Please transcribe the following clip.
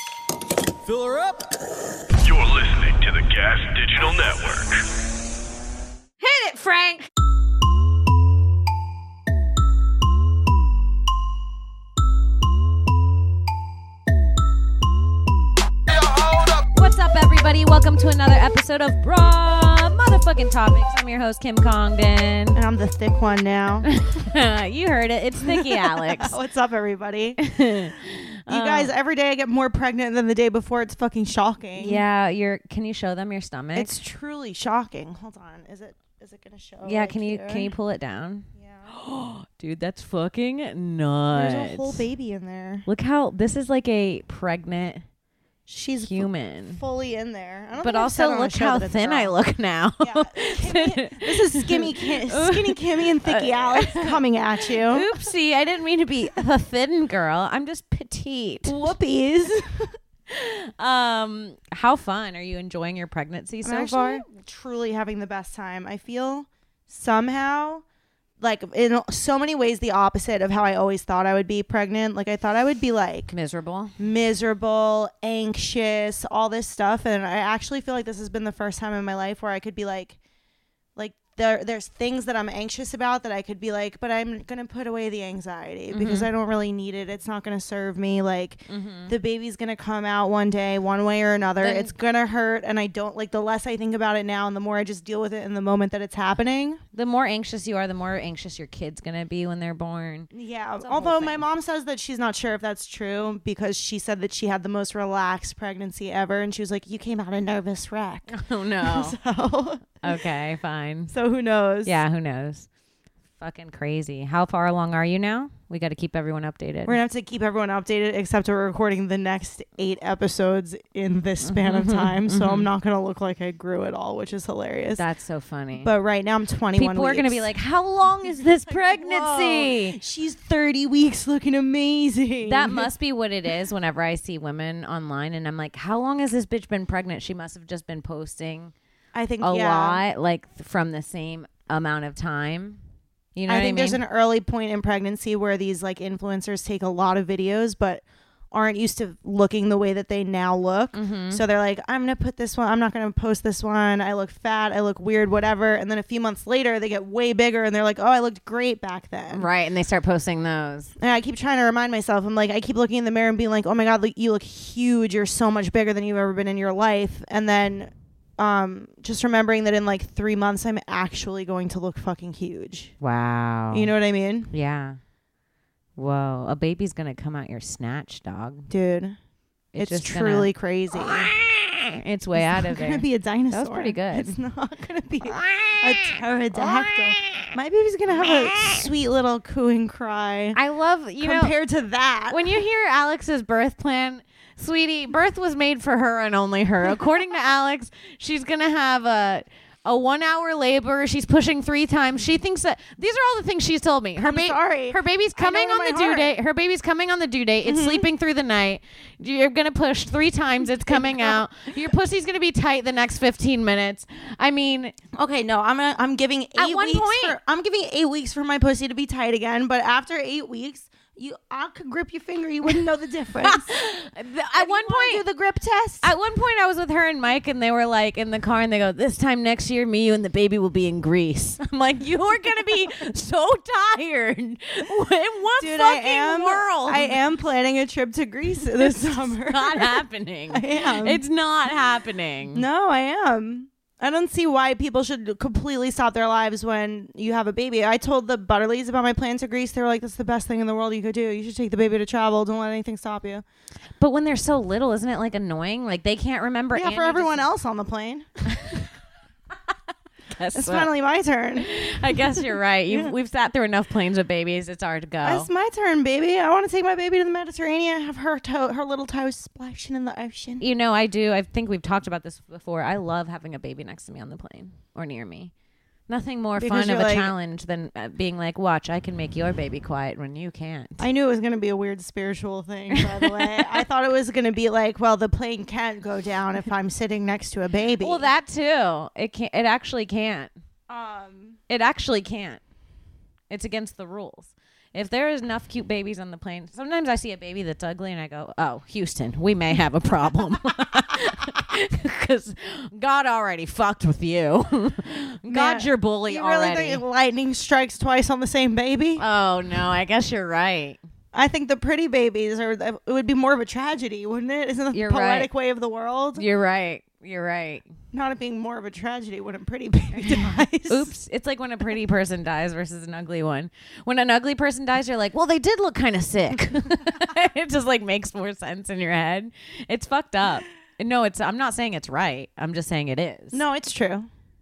Fill her up. You're listening to the Gas Digital Network. Hit it, Frank. What's up, everybody? Welcome to another episode of Bra Motherfucking Topics. I'm your host, Kim Congdon. And I'm the thick one now. you heard it. It's Nikki Alex. What's up, everybody? you Um, guys, every day I get more pregnant than the day before. It's fucking shocking. yeah, your. Can you show them your stomach? It's truly shocking. Hold on. Is it is it gonna show? yeah. like, Can you here? can you pull it down, Yeah. dude? That's fucking nuts. There's a whole baby in there. Look how this is like a pregnant She's fu- human. fully in there. I don't But think I've said also, on the look show how that it's thin I wrong. look now. Yeah. Kimmy- this is skinny, Kim, skinny Kimmy and Thicky Uh, Alex coming at you. Oopsie, I didn't mean to be a thin girl. I'm just petite. Whoopies. Um, how fun are you enjoying your pregnancy so I'm far? actually truly having the best time. I feel somehow like in so many ways the opposite of how I always thought I would be pregnant. Like I thought I would be like Miserable. miserable, anxious, all this stuff and I actually feel like this has been the first time in my life where I could be like like there there's things that I'm anxious about that I could be like, but I'm going to put away the anxiety because I don't really need it. It's not going to serve me like the baby's gonna come out one day, one way or another. Then- it's gonna hurt, and I don't like. The less I think about it now, and the more I just deal with it in the moment that it's happening. The more anxious you are, the more anxious your kid's gonna be when they're born. Yeah. a whole Although my thing. mom says that she's not sure if that's true because she said that she had the most relaxed pregnancy ever, and she was like, "You came out a nervous wreck." Oh no. so, okay, fine. so who knows? Yeah, who knows? Fucking crazy. How far along are you now? We got to keep everyone updated. We're gonna have to keep everyone updated, except we're recording the next eight episodes in this Mm-hmm. span of time, so I'm not gonna look like I grew at all, which is hilarious. That's so funny. but right now I'm 21. people are gonna be weeks. like, "How long is this Whoa, pregnancy?" she's 30 weeks looking amazing. That must be what it is whenever I see women online and I'm like, how long has this bitch been pregnant? She must have just been posting I think a yeah. lot, like th- from the same amount of time. You know I what think I there's mean? an early point in pregnancy where these like influencers take a lot of videos but aren't used to looking the way that they now look. Mm-hmm. So they're like, I'm going to put this one, I'm not going to post this one. I look fat, I look weird, whatever. And then a few months later, they get way bigger and they're like, "Oh, I looked great back then." right. And they start posting those. And I keep trying to remind myself, I'm like, I keep looking in the mirror and being like, oh my God, look, you look huge. You're so much bigger than you've ever been in your life. And then um, just remembering that in like three months, I'm actually going to look fucking huge. Wow. You know what I mean? Yeah. Whoa. A baby's going to come out your snatch, dog. Dude, it's, just gonna- truly crazy. it's way out of It's gonna there. be a dinosaur. pretty good. It's not gonna be a pterodactyl. My baby's gonna have a sweet little cooing cry I love, you know, compared to that. when you hear Alex's birth plan, sweetie, birth was made for her and only her. According to Alex, she's gonna have a a one hour labor. She's pushing three times. She thinks that these are all the things she's told me. Her baby, sorry. her baby's I know coming in on my the due heart. Mm-hmm. date. Her baby's coming on the due date. It's sleeping through the night. You're gonna push three times. It's coming out. Your pussy's gonna be tight the next fifteen minutes. I mean, Okay, no, I'm i I'm giving eight At one weeks. point- for, I'm giving eight weeks for my pussy to be tight again. But after eight weeks, you I could grip your finger. You wouldn't know the difference. at one point, do the grip test. At one point, I was with her and Mike, and they were like in the car, and they go, "This time next year, me, you, and the baby will be in Greece." I'm like, "You are gonna be so tired in what fucking world? I am planning a trip to Greece this summer. not happening. I am. It's not happening. no, I am. I don't see why people should completely stop their lives when you have a baby. I told the Butterleys about my plan to Greece. They were like, "That's the best thing in the world you could do. You should take the baby to travel. Don't let anything stop you." But when they're so little, isn't it like annoying? Like they can't remember. Yeah, and for you everyone just- else on the plane. guess It's so. finally my turn. I guess you're right. You, We've sat through enough planes with babies. It's hard to go. It's my turn, baby. I want to take my baby to the Mediterranean, have her toe, her little toes splashing in the ocean. you know, I do. I think we've talked about this before. I love having a baby next to me on the plane or near me. Nothing more Because fun of you're a like- challenge than uh, being like, "Watch, I can make your baby quiet when you can't." I knew it was going to be a weird spiritual thing, by the way. I thought it was going to be like, well, the plane can't go down if I'm sitting next to a baby. well, that too. It can not It actually can't. Um, It actually can't. It's against the rules. If there is enough cute babies on the plane, sometimes I see a baby that's ugly and I go, "Oh, Houston, we may have a problem." Cuz God already fucked with you. Man, God's your bully you really already. think lightning strikes twice on the same baby? oh no, I guess you're right. I think the pretty babies are. the- It would be more of a tragedy, wouldn't it? Isn't that the You're right. poetic way of the world? You're right. You're right. Not it being more of a tragedy when a pretty baby dies. Oops. It's like when a pretty person dies versus an ugly one. When an ugly person dies, you're like, well, they did look kind of sick. it just like makes more sense in your head. It's fucked up. No, it's, I'm not saying it's right. I'm just saying it is. No, it's true.